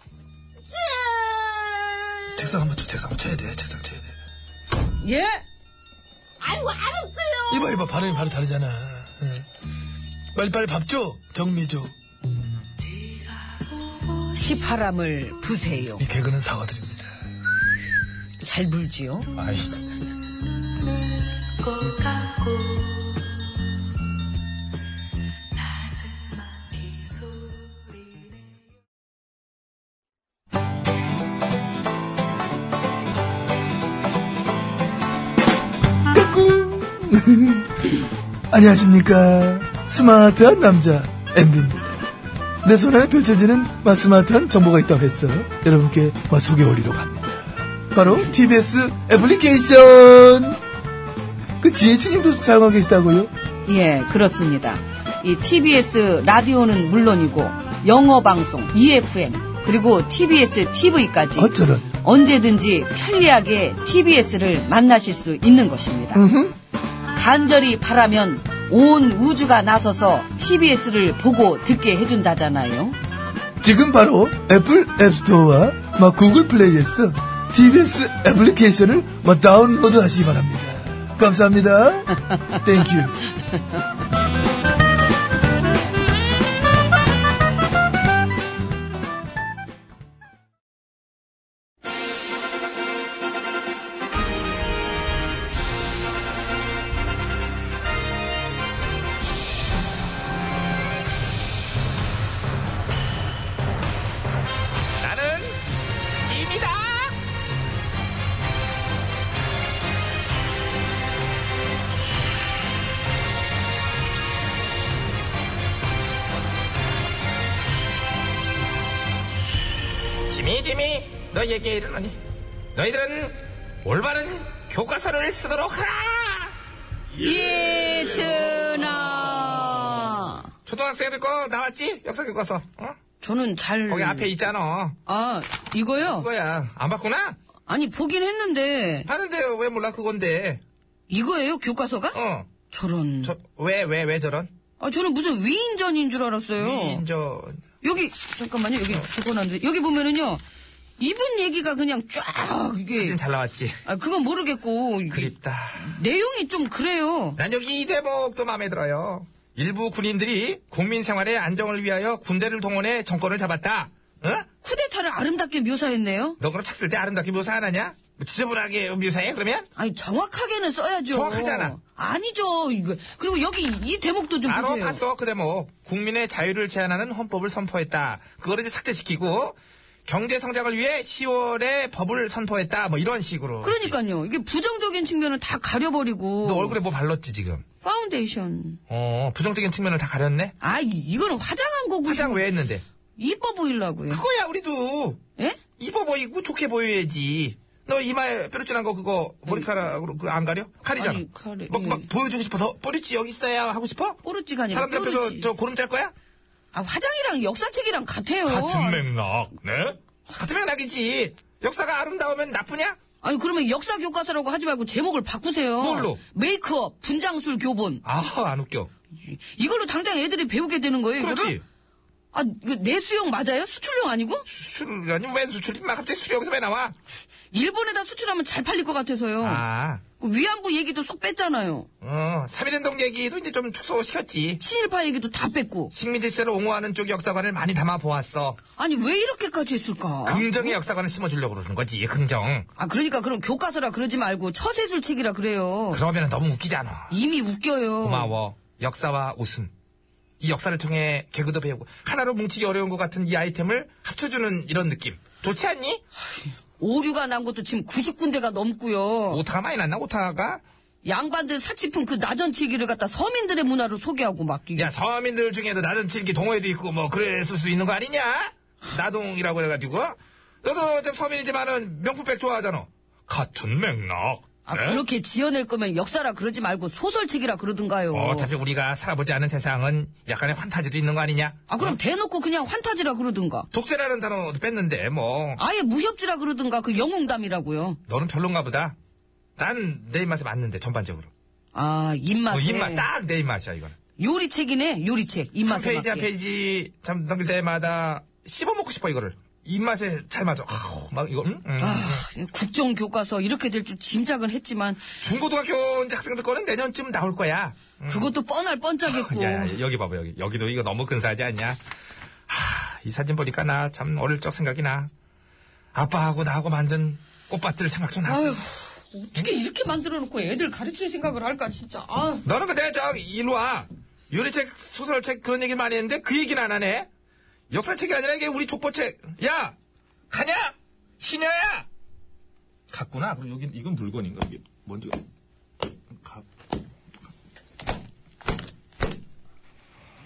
책상 한번 쳐, 책상 한번 쳐야 돼, 책상 쳐야 돼. 예? 이봐, 이봐, 발음이 바로 다르잖아. 응. 빨리빨리 밥 줘. 정미 줘. 피바람을 부세요. 이 개그는 사과드립니다. 잘 불지요? 아이. 안녕하십니까. 스마트한 남자, MB입니다. 내 손안에 펼쳐지는 마 스마트한 정보가 있다고 해서 여러분께 마 소개해드리러 갑니다. 바로 TBS 애플리케이션! 그 지혜진님도 사용하고 계시다고요? 예, 그렇습니다. 이 TBS 라디오는 물론이고 영어 방송, EFM 그리고 TBS TV까지 어쩌면 언제든지 편리하게 TBS를 만나실 수 있는 것입니다. 간절히 바라면 온 우주가 나서서 TBS를 보고 듣게 해준다잖아요. 지금 바로 애플 앱스토어와 막 구글 플레이에서 TBS 애플리케이션을 막 다운로드 하시기 바랍니다. 감사합니다. 땡큐. 나는 짐이다. 지미 지미 너희에게 이르노니 너희들은 올바른 교과서를 쓰도록 하라 예준아. 초등학생들 거 나왔지 역사 교과서 어? 저는 잘. 거기 앞에 있잖아 어. 아 이거요? 그거야 안 봤구나 아니 보긴 했는데 봤는데 왜 몰라 그건데 이거예요 교과서가? 음. 저런. 어저왜왜 저... 왜 왜 저런 아 저는 무슨 위인전인 줄 알았어요. 위인전 여기 잠깐만요 여기 적어놨는데 여기 보면은요 이분 얘기가 그냥 쫙 이게 사진 잘 나왔지 아 그건 모르겠고 이게 그립다 내용이 좀 그래요. 난 여기 이 대목도 마음에 들어요. 일부 군인들이 국민 생활의 안정을 위하여 군대를 동원해 정권을 잡았다. 어? 쿠데타를 아름답게 묘사했네요. 너 그럼 찼을 때 아름답게 묘사 안 하냐? 뭐 지저분하게 묘사해 그러면? 아니 정확하게는 써야죠. 정확하잖아. 아니죠. 이거. 그리고 여기 이 대목도 좀 알어 보세요. 봤어 그 대목 국민의 자유를 제한하는 헌법을 선포했다 그거를 이제 삭제시키고 경제 성장을 위해 10월에 법을 선포했다 뭐 이런 식으로 그러니까요. 이게 부정적인 측면은 다 가려버리고. 너 얼굴에 뭐 발랐지 지금 파운데이션. 어 부정적인 측면을 다 가렸네 아 이- 이거는 화장한 거고. 화장 왜 했는데 이뻐 보이려고요. 그거야 우리도 예? 입어 보이고 좋게 보여야지 너 이마에 뾰루지난 거 그거 머리카락으로 그거 안 가려? 칼이잖아 아니, 칼이- 막, 예. 막 보여주고 싶어 더 뾰루지 여기 있어야 하고 싶어? 꼬르찌가 아니라 사람들 꼬르찌. 앞에서 저 고름 짤 거야? 아 화장이랑 역사책이랑 어, 같아요. 맥락 네? 같은 맥락이지 역사가 아름다우면 나쁘냐? 아니 그러면 역사 교과서라고 하지 말고 제목을 바꾸세요. 뭘로? 메이크업 분장술 교본. 아안 웃겨 이- 이걸로 당장 애들이 배우게 되는 거예요. 그렇지 이거를? 아 이거 내수용 맞아요? 수출용 아니고? 수출이라니 웬 수출이 막 갑자기 수출이 여기서 왜 나와? 일본에다 수출하면 잘 팔릴 것 같아서요. 아, 그 위안부 얘기도 쏙 뺐잖아요. 어, 3.1운동 얘기도 이제 좀 축소시켰지. 친일파 얘기도 다 뺐고. 식민지 시절을 옹호하는 쪽 역사관을 많이 담아보았어. 아니 왜 이렇게까지 했을까? 긍정의 역사관을 심어주려고 그러는 거지, 긍정. 아 그러니까 그럼 교과서라 그러지 말고 처세술책이라 그래요. 그러면 너무 웃기잖아. 이미 웃겨요. 고마워. 역사와 웃음. 이 역사를 통해 개그도 배우고 하나로 뭉치기 어려운 것 같은 이 아이템을 합쳐주는 이런 느낌. 좋지 않니? 오류가 난 것도 지금 90군데가 넘고요. 오타가 많이 났나, 오타가? 양반들 사치품 그 나전치기를 갖다 서민들의 문화로 소개하고 막 이게 야, 서민들 중에도 낮은 칠기 동호회도 있고 뭐 그랬을 수 있는 거 아니냐? 나동이라고 해가지고 너도 좀 서민이지만은 명품백 좋아하잖아. 같은 맥락. 아, 네? 그렇게 지어낼 거면 역사라 그러지 말고 소설책이라 그러든가요. 어차피 우리가 살아보지 않은 세상은 약간의 환타지도 있는 거 아니냐? 어? 아 그럼 대놓고 그냥 환타지라 그러든가. 독재라는 단어도 뺐는데 뭐 아예 무협지라 그러든가 그 영웅담이라고요. 너는 별론가 보다. 난 내 입맛에 맞는데 전반적으로. 아 입맛. 어, 입맛 딱 내 입맛이야 이거는. 요리책이네 요리책 한 입맛에 페이지 한 맞게. 페이지 참 넘길 때마다 씹어 먹고 싶어 이거를. 입맛에 잘 맞아. 아우, 막 이거 음? 음. 아, 국정 교과서 이렇게 될 줄 짐작은 했지만 중고등학교 이제 학생들 거는 내년쯤 나올 거야. 그것도 뻔할 뻔짝했고. 음. 야, 야, 여기 봐봐, 여기. 여기도 이거 너무 근사하지 않냐? 하, 이 사진 보니까 나 참 어릴 적 생각이 나. 아빠하고 나하고 만든 꽃밭들 생각 좀 나. 아휴 어떻게 이렇게 만들어 놓고 애들 가르칠 생각을 할까 진짜. 아 너는 근데 저, 일로 와. 요리책, 소설책 그런 얘기 많이 했는데 그 얘기는 안 하네. 역사책이 아니라 이게 우리 족보책. 야! 가냐? 시녀야! 갔구나. 그럼 여기, 이건 물건인가? 이게 뭔지. 가.